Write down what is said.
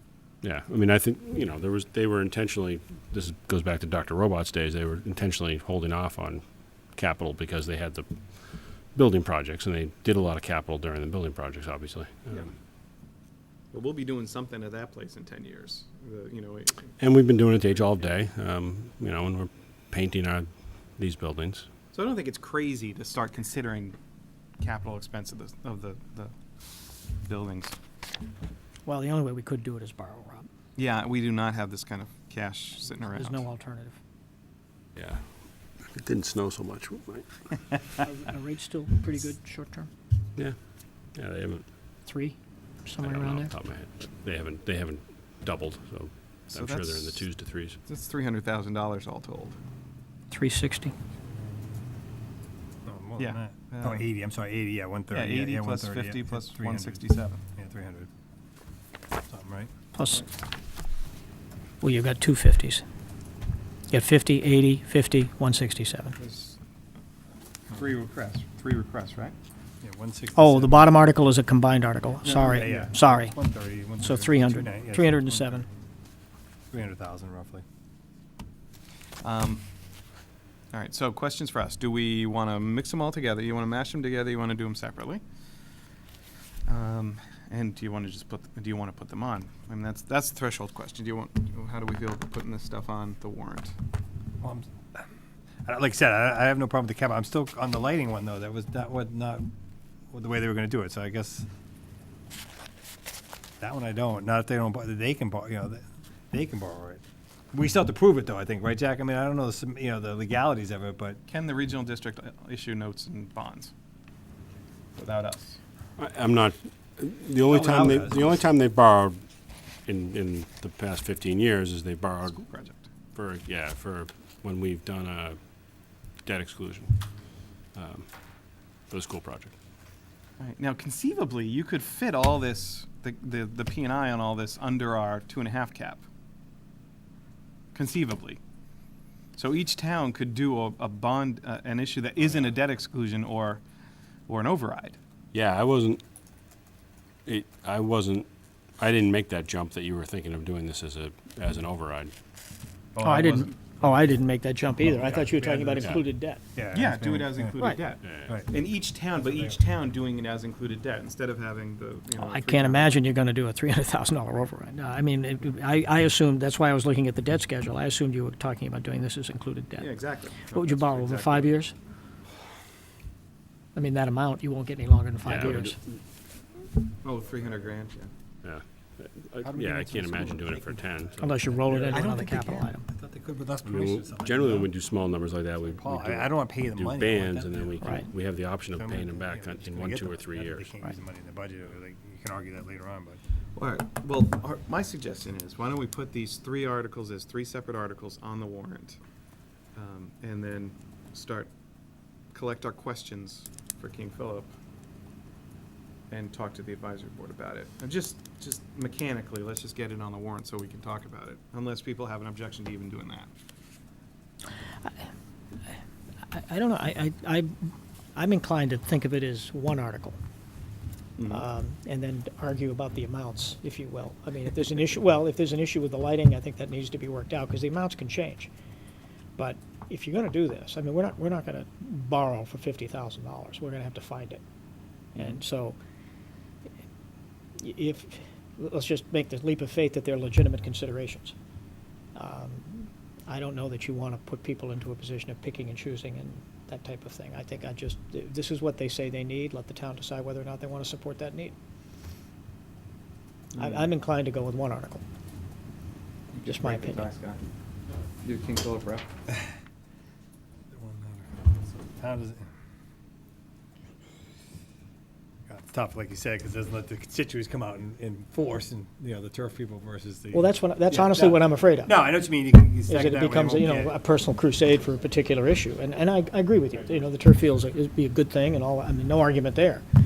yeah. I mean, I think, you know, there was, they were intentionally, this goes back to Dr. Robot's days, they were intentionally holding off on capital because they had the building projects and they did a lot of capital during the building projects, obviously. Yeah. Um, But we'll be doing something at that place in 10 years. The- You know, it- And we've been doing it to age all day, um, you know, and we're painting our, these buildings. so I don't think it's crazy to start considering capital expense of the, of the, the buildings. Well, the only way we could do it is borrow, Rob. Yeah, we do not have this kind of cash sitting around. There's no alternative. Yeah. It didn't snow so much. Are are rates still pretty good, short term? Yeah. Yeah, they haven't. Three, I somewhere don't know around off the there? top of my head. but They haven't, they haven't doubled, so So I'm sure they're in the that's- twos to threes. That's $300,000 all told. Three sixty. No, more Yeah. than that. Oh, Uh, 80, I'm sorry, 80, yeah, 130. Yeah, 80 yeah, plus 130, 50 yeah, plus 300, 167. Yeah, 300. Something, right? Plus, well, you've got two fifties. You got fifty, eighty, fifty, one sixty-seven. There's three requests, three requests, right? Yeah, 167. Oh, the bottom article is a combined article. Sorry, yeah. sorry. 130, 130. So three hundred. 290, yeah, Three hundred and seven. 300,000 roughly. Um, All right, so questions for us. Do we want to mix them all together? You want to mash them together? You want to do them separately? Um, And do you want to just put, do you want to put them on? I mean, that's, that's the threshold question. Do you want, how do we feel about putting this stuff on the warrant? Well, I'm, I- like I said, I, I have no problem with the cap. I'm still on the lighting one though. That was that was not well, the way they were going to do it. So I guess that one I don't. Not if they don't. bor- They can borrow. You know, they, they can borrow it. We still have to prove it though. I think, right, Jack? I mean, I don't know. The, sum- you know, the legalities of it, but Can the regional district uh, issue notes and bonds without us? I, I'm not, the only Not time, they, without us. the only time they borrowed in, in the past 15 years is they borrowed School project. for, yeah, for when we've done a debt exclusion um, for the school project. All right, now conceivably, you could fit all this, the, the, the P and I on all this under our two and a half cap. Conceivably. So each town could do a, a bond, uh, an issue that isn't a debt exclusion or, or an override. Yeah, I wasn't, it, I wasn't, I didn't make that jump that you were thinking of doing this as a, as an override. oh, Oh, I didn't, oh, I didn't make that jump either. I thought you were Yeah, talking about that's- included debt. Yeah, Yeah, that's do what it I- as yeah. included debt. Right. In each town, but each town doing it as included debt instead of having the, you know. I three can't towns. imagine you're going to do a three hundred thousand dollar override. No, I mean, it- I, I assumed, that's why I was looking at the debt schedule. I assumed you were talking about doing this as included debt. Yeah, exactly. What would you That's borrow, over exactly- five years? I mean, that amount, you won't get any longer than five Yeah, I would years. Oh, three hundred grand, yeah. Yeah. I- How do we Yeah, get I into can't the imagine school? doing it for 10. so- Unless you roll it into I don't another think they capital can. item. I thought they could, but that's I mean, permission. we'll- Generally, when we do small numbers like that, we, we Paul, do- I, I don't want to pay the do money. I want bands, that and then we, back. can- Right. we have the option of Someone- paying them yeah, back on- just in gonna one, get two, the or money. three Not that years. They can't use the money in the budget, or they- you can argue that later on, but. All right, well, our- my suggestion is, why don't we put these three articles as three separate articles on the warrant? um, And then start, collect our questions for King Philip and talk to the advisory board about it. And just, just mechanically, let's just get it on the warrant so we can talk about it, unless people have an objection to even doing that. I, I don't know, I, I, I- I'm inclined to think of it as one article. Um, and then argue about the amounts, if you will. I mean, if there's an issue, well, if there's an issue with the lighting, I think that needs to be worked out, because the amounts can change. But if you're gonna do this, I mean, we're not, we're not gonna borrow for fifty thousand dollars, we're gonna have to find it. And so, i- if, let's just make the leap of faith that they're legitimate considerations. Um, I don't know that you want to put people into a position of picking and choosing and that type of thing. I think I just, this is what they say they need, let the town decide whether or not they want to support that need. Mm. I- I'm inclined to go with one article. Just my opinion. You're King Philip rep? How does it? God, It's tough, like you said, because doesn't let the constituents come out in, in force and, you know, the turf people versus the. Well, that's what, that's Yeah, honestly no. what I'm afraid of. No, I know what you mean. You can- you Is stack that it it that way, becomes, won't you know, get- a personal crusade for a particular issue. And, and I, I agree Mm-hmm. with you. You know, the turf fields is be a good thing and all, I mean, no argument there.